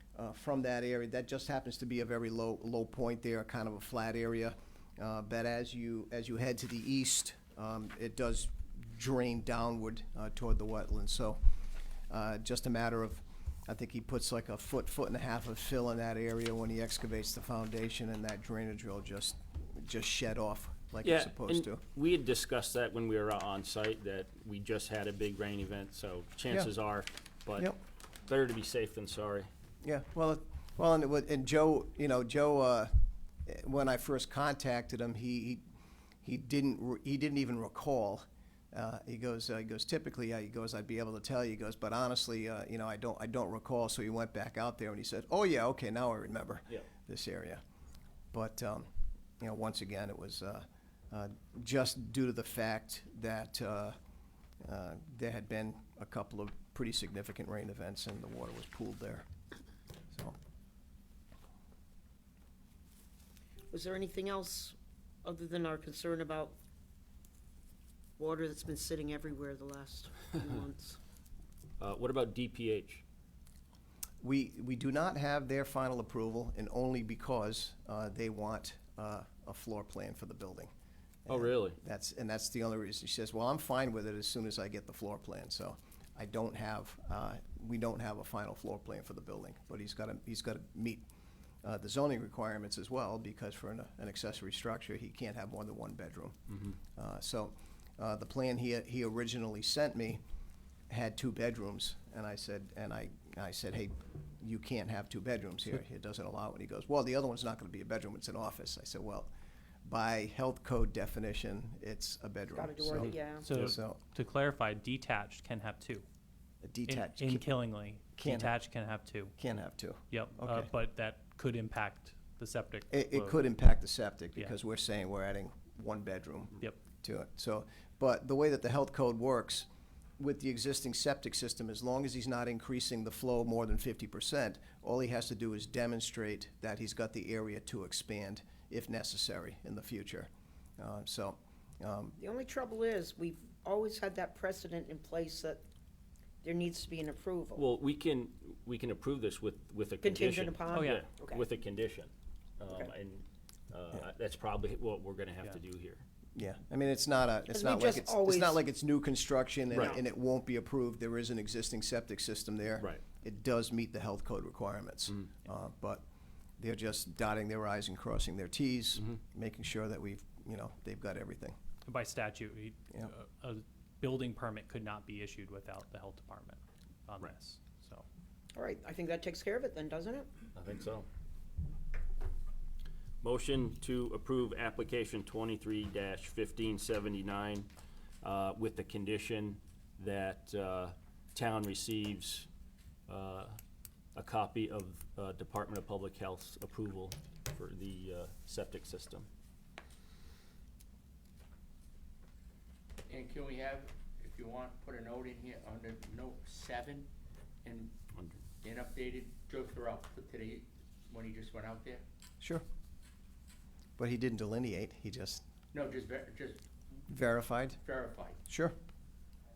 uh, from that area, that just happens to be a very low, low point there, kind of a flat area. Uh, But as you, as you head to the east, um, it does drain downward uh, toward the wetland. So uh, just a matter of, I think he puts like a foot, foot and a half of fill in that area when he excavates the foundation, and that drainage will just, just shed off like Yeah, it's supposed and to. We had discussed that when we were out on site, that we just had a big rain event, so chances are, but Yep. better to be safe than sorry. Yeah, well, it- well, and, it wa- and Joe, you know, Joe, uh, eh, when I first contacted him, he, he, he didn't, re- he didn't even recall. Uh, he goes, uh, he goes, typically, uh, he goes, I'd be able to tell you, he goes, but honestly, uh, you know, I don't, I don't recall. So he went back out there and he said, oh yeah, okay, now I remember Yeah. this area. But, um, you know, once again, it was, uh, uh, just due to the fact that, uh, uh, there had been a couple of pretty significant rain events and the water was pooled there. So, Was there anything else other than our concern about water that's been sitting everywhere the last few months? Uh, what about DPH? We, we do not have their final approval, and only because uh, they want uh, a floor plan for the building. Oh, really? That's, and that's the only reason. She says, well, I'm fine with it as soon as I get the floor plan, so I don't have, uh, we don't have a final floor plan for the building. But he's got to, he's got to meet uh, the zoning requirements as well, because for an an accessory structure, he can't have more than one bedroom. Mm-hmm. Uh, So uh, the plan he, he originally sent me had two bedrooms, and I said, and I, I said, hey, you can't have two bedrooms here, it doesn't allow it. He goes, well, the other one's not gonna be a bedroom, it's an office. I said, well, by health code definition, it's a bedroom. Got a door, that- yeah. So, So to clarify, detached can have two. a In- detached In ca- Killingly, can't have- detached can have two. can't have two. Yep, uh, Okay. but that could impact the septic. It, it load. could impact the septic, Yeah. because we're saying we're adding one bedroom. Yep. to it. So, but the way that the health code works with the existing septic system, as long as he's not increasing the flow more than fifty percent, all he has to do is demonstrate that he's got the area to expand if necessary in the future. Uh, so, um, The only trouble is, we've always had that precedent in place that there needs to be an approval. Well, we can, we can approve this with, with a condition. Contingent upon? Oh, yeah. Okay. With a condition. Um, Okay. and, uh, that's probably what we're gonna have to do here. yeah, I mean, it's not a, it's Because not we like just it's, it's always- not like it's new construction and, Right. and it won't be approved. There is an existing septic system there. Right. It does meet the health code requirements, Mm. uh, but they're just dotting their i's and crossing their t's, Mm-hmm. making sure that we've, you know, they've got everything. By statute, you- Yeah. a a building permit could not be issued without the health department on Right. this, so. All right, I think that takes care of it then, doesn't it? I think so. Motion to approve application twenty-three fifteen seventy-nine, uh, with the condition that, uh, town receives, uh, a copy of, uh, Department of Public Health's approval for the, uh, septic system. And can we have, if you want, put a note in here under note seven and, and updated Joe Thoreau for today, when he just went out there? Sure. But he didn't delineate, he just No, just ver- just verified. verified, Sure.